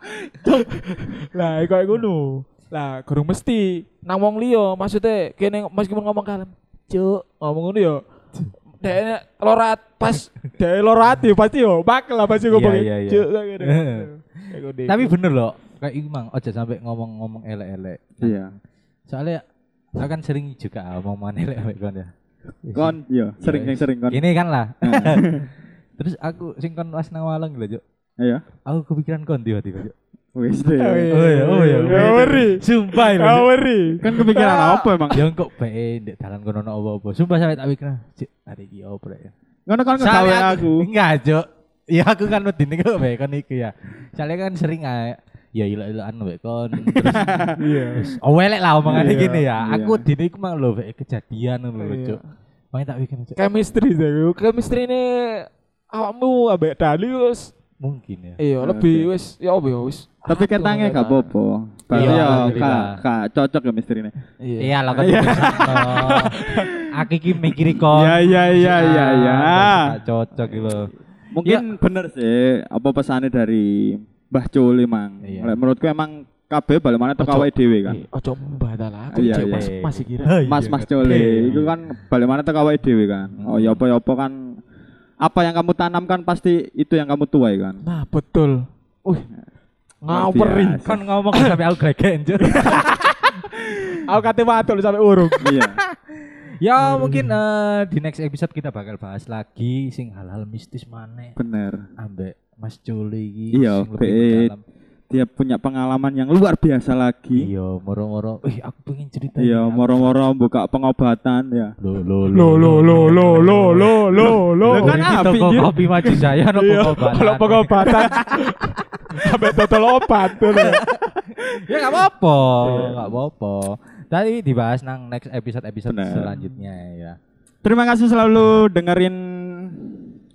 Lah, iku iku nu. Lah, gurung mesti nang wong liya, maksudnya kene meskipun ngomong kalem, Cuk, ngomong ngono yo. Dekne lorat pas dek lorat yo ya, pasti yo bakel lah pasti ngomong. Iya, iya, iya. Cuk kayak gitu. Heeh. Iku deh. Tapi bener loh, kayak iku mang aja sampai ngomong-ngomong elek-elek. iya. Soalnya akan sering juga omongan elek ambek kon ya. Kon, iya, sering Iya. yang sering kon. Nah. Ini kan lah. Terus aku sing kon was nang Malang lho, Juk. Iya. Aku kepikiran kon tiba-tiba, ya, Juk. Wis deh. Oh iya, oh iya. ya Ngawari. Sumpah lho. Juk. Ngawari. Kan kepikiran apa emang? Ya kok bae ndek dalan kono ono apa-apa. Sumpah sampe tak pikir, Cuk, hari iki opo rek ya. Ngono kan Soalnya gawe aku. Enggak, Cuk. Ya aku kan medine kok bae kon iki ya. Soalnya kan sering ae ya ilok-ilokan bae kon. Iya. Owelek lah omongane Iya, gini ya. iya. Aku dine iku mang lho bae kejadian ngono lho, Iya. Cuk. Makanya tak pikir, Cuk. Chemistry deh. Chemistry ini awakmu ambek Dali wis Mungkin ya. Iya, Oke. lebih wis ya apa ya wis. Tapi ketangnya gak apa-apa. Berarti Iya, ya alhamdulillah. gak gak cocok ya misterine. Iya. Iya lah kan Aku iki mikiri kon. Iya, iya, iya, iya, Ah, iya. gak Cocok iki lho. Mungkin Iya. bener sih apa pesannya dari Mbah Culi mang. Iya. Lek Menurutku emang kabeh balik mana teko Ojo. awake dhewe kan. Iya, Ojo membatal aku Iya, cek iya. mas masih kira. Mas Mas Culi itu kan balik mana teko awake dhewe kan. Oh Hmm. ya apa-apa kan apa yang kamu tanamkan pasti itu yang kamu tuai kan. Nah, betul. Wih. Iya. Kan Luar Ngaweri. biasa. Kon ngomong sampe aku gegen, Cuk. Aku kate wadul sampai urung. Iya. Ya Hmm. mungkin eh, di next episode kita bakal bahas lagi sing hal-hal mistis maneh Bener. ambek Mas Juli iki Iya, sing lebih be- mendalam. Dia punya pengalaman yang luar biasa lagi. Iya, moro-moro. Wih, aku pengen cerita. Iya, ini. moro-moro buka pengobatan ya. Lo lo Lo lo lo lo lo lo lo lo. Lah, kan Ini api, toko Jun. kopi maju saya no Iya, pengobatan. kalau pengobatan sampai total obat tuh. lho. Iya. Ya enggak apa-apa, Iya. enggak apa-apa. Tapi dibahas nang next episode-episode Bener. selanjutnya ya. Terima kasih selalu dengerin